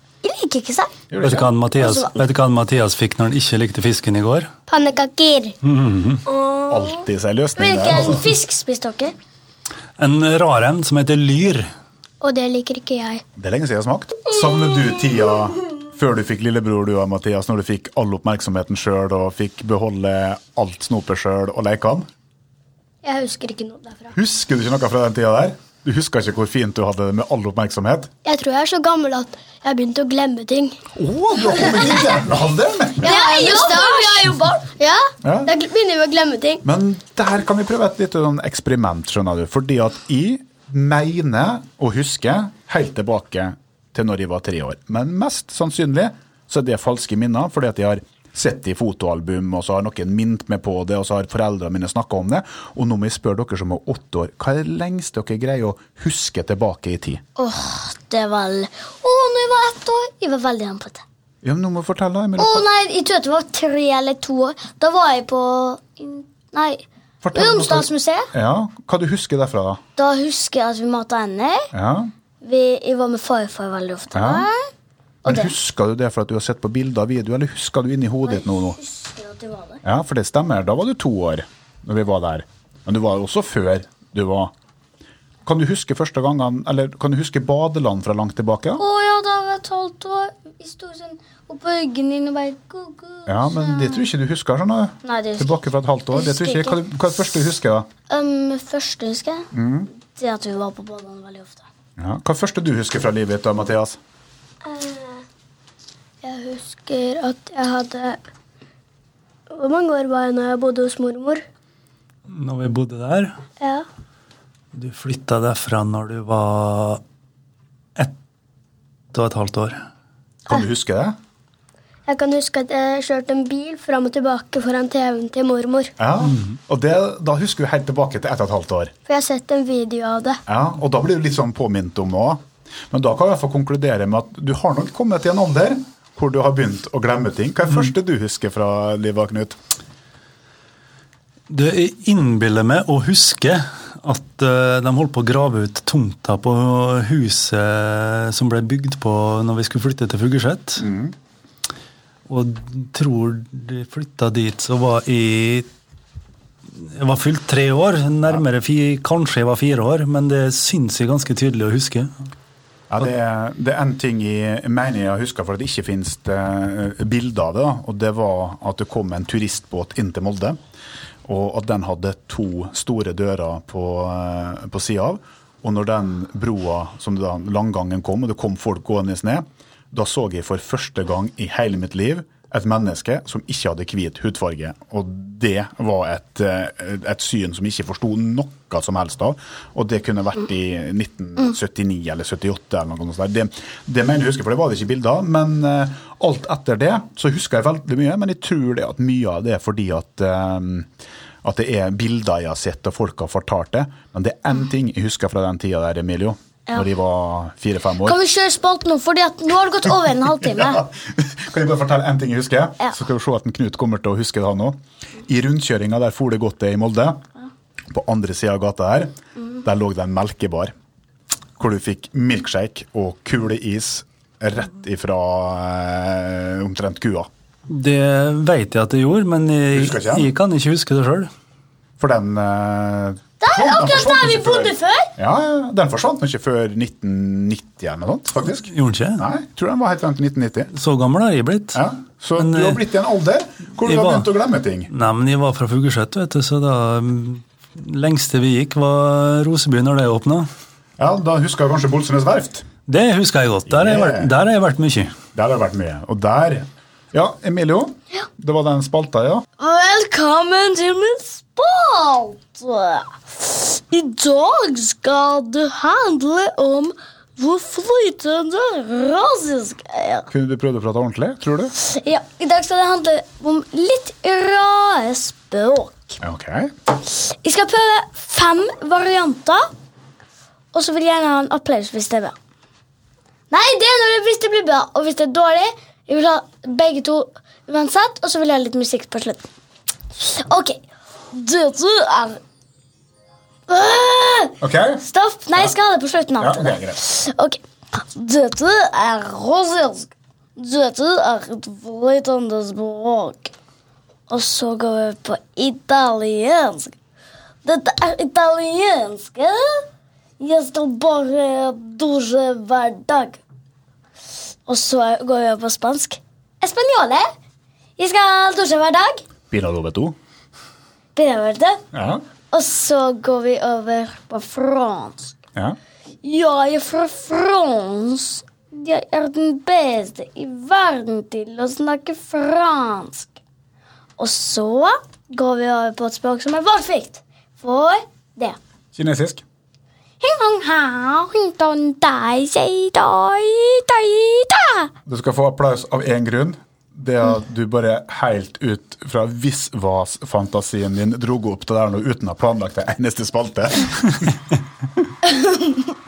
Jeg liker ikke sei. Gjør Vet du det hva ikke? han Mathias, Altså- vet du hva han Mathias fikk når han ikke likte fisken i går? Pannekaker. Alltid seg løsning der. Hvilken Altså. fisk spiste dere? En rar en som heter lyr. Og det liker ikke jeg. Det er lenge siden jeg har smakt. Savner du tida før du fikk lillebror, du og Mathias, når du fikk all oppmerksomheten sjøl og fikk beholde alt snopet sjøl og lekene? Jeg husker ikke noe derfra. Husker du ikke noe fra den tida der? Du husker ikke hvor fint du hadde det med all oppmerksomhet? Jeg tror jeg er så gammel at jeg har begynt å glemme ting. Å, du har kommet i den alderen! Jeg har jo barn! Jeg er jo barn. Ja, Ja. Da gl- begynner vi å glemme ting. Men der kan vi prøve et lite sånn eksperiment, skjønner du. Fordi at jeg mener og husker helt tilbake til når jeg var tre år. Men mest sannsynlig så er det falske minner, fordi at jeg har sett det i fotoalbum, og så har noen mint meg på det, og så har foreldrene mine snakka om det. Og nå må jeg spørre dere som er åtte år, hva er det lengste dere greier å huske tilbake i tid? Åh, det var Å, når jeg var ett år, jeg var veldig rampete. Ja, men nå må jeg fortelle. Emil. Å nei, jeg tror at det var tre eller to år. Da var jeg på Nei, Fortell noe. Romsdalsmuseet. Ja, hva du husker derfra, da? Da husker jeg at vi mata ender. Ja. Vi, jeg var med farfar veldig ofte. Ja. Men det- husker du det for at du har sett på bilder og video, eller husker du inni hodet ditt nå? nå? Husker at jeg var der. Ja, for det stemmer. Da var du to år når vi var der. Men du var jo også før du var Kan du huske første gangen, eller kan du huske badeland fra langt tilbake? da? Å ja, da var jeg et halvt år. Jeg sto sånn oppå ryggen din og bare go, go, Ja, men det tror jeg ikke du husker. skjønner du. Nei, det husker Tilbake fra et halvt år. Jeg Det tror jeg ikke. husker Hva, hva er det første du husker? da? Um, første husker jeg, Mm. det at vi var på badeland veldig ofte. Ja. Hva er det første du husker fra livet ditt, da, Mathias? Jeg husker at jeg hadde Hvor mange år var jeg når jeg bodde hos mormor? når vi bodde der. Ja. Du flytta derfra når du var ett og et halvt år. Kan du huske det? Jeg kan huske at jeg kjørte en bil fram og tilbake foran TV-en til mormor. Ja. Og det, da husker du helt tilbake til ett og et halvt år. For jeg har sett en video av det. Ja, og da blir du litt sånn påminnet om det òg. Men da kan jeg få konkludere med at du har nok kommet til en alder hvor du har begynt å glemme ting. Hva er det første du husker fra livet, Knut? Det innbiller meg å huske at eh, de holdt på å grave ut tomta på huset som ble bygd på når vi skulle flytte til Fugerset. Mm. Og tror de flytta dit så var i Jeg var fylt tre år, nærmere fi, kanskje jeg var fire år, men det syns jeg ganske tydelig å huske. Ja, det, er- det er en ting jeg mener jeg har huska for at det ikke finnes eh, bilder av det. da, Og det var at det kom en turistbåt inn til Molde. Og at den hadde to store dører på, eh, på sida av. Og når den broa, som da langgangen kom, og det kom folk gående ned, da så jeg for første gang i hele mitt liv et menneske som ikke hadde hvit hudfarge. Og det var et, eh, et syn som jeg ikke forsto noe som helst av. Og det kunne vært i 1979 eller 78 eller noe sånt. der. Det, det mener jeg husker, for det var det ikke bilder av. Men eh, alt etter det så husker jeg veldig mye. Men jeg tror det at mye av det er fordi at eh, at det er bilder jeg har sett og folk har fortalt det. Men det er én ting jeg husker fra den tida der, Emilio. Ja. Når de var fire-fem år. Kan vi kjøre spalten nå, Fordi at nå har det gått over en halvtime. Ja. Kan jeg bare fortelle én ting jeg husker? Ja. Så skal vi se at en Knut kommer til å huske det, han òg. I rundkjøringa der for det godt det i Molde, på andre sida av gata her, Mm. der lå det en melkebar. Hvor du fikk milkshake og kuleis rett ifra eh, omtrent kua. Det veit jeg at jeg gjorde, men jeg, Husker ikke? jeg kan ikke huske det sjøl. For den eh, Der, den akkurat forsvant der vi ikke bodde før! Ja, ja, den forsvant nå ikke før 1990 eller noe sånt, faktisk. Gjorde den ikke? Nei, jeg tror den var helt frem til 1990. Så gammel har jeg blitt. Ja, så Men, du har eh, blitt i en alder hvor du jeg har var- begynt å glemme ting. Nei, men jeg var fra Fugerset, vet du, så da mm, Lengste vi gikk, var Roseby når det åpna. Ja, Da husker jeg kanskje Bolsønes verft. Det husker jeg godt. Der har jeg vært, Yeah. der har jeg vært mye. Der har det vært mye. Og der Ja, Emilio. Det var den spalta, ja. Velkommen til min spalte. I dag skal det handle om hvor flytende russisk er. Kunne du prøvd å prate ordentlig? Tror du? Ja, I dag skal det handle om litt rare språk. Ja, Ok. Jeg skal prøve fem varianter, og så vil jeg gjerne ha en applaus hvis det er bra. Nei, det er når det, hvis det blir bra, og hvis det er dårlig. Jeg vil ha begge to uansett, og så vil jeg ha litt musikk på slutten. Ok. Dette er Øh! Ok? Stopp. Nei, jeg skal ha det på slutten. Ja, av ok, greit. Ok. Dette er russisk. Dette er et flytende språk. Og så går vi på italiensk. Dette er italiensk. eh? Jeg skal bare dusje hver dag. Og så går vi over på spansk. Espanjole. Jeg skal dusje hver dag. Bina Lobeto. Prøver det. Ja. Og så går vi over på fransk. ja. Jeg er fra Frans. Jeg er den beste i verden til å snakke fransk. Og så går vi over på et språk som er valgfritt. For det. Kinesisk. Hing hong hao, hing dong dai, sei dai, dai, da. Du skal få applaus av én grunn. Det at du bare helt ut fra visvas-fantasien din dro opp det der nå uten å ha planlagt det eneste spalte.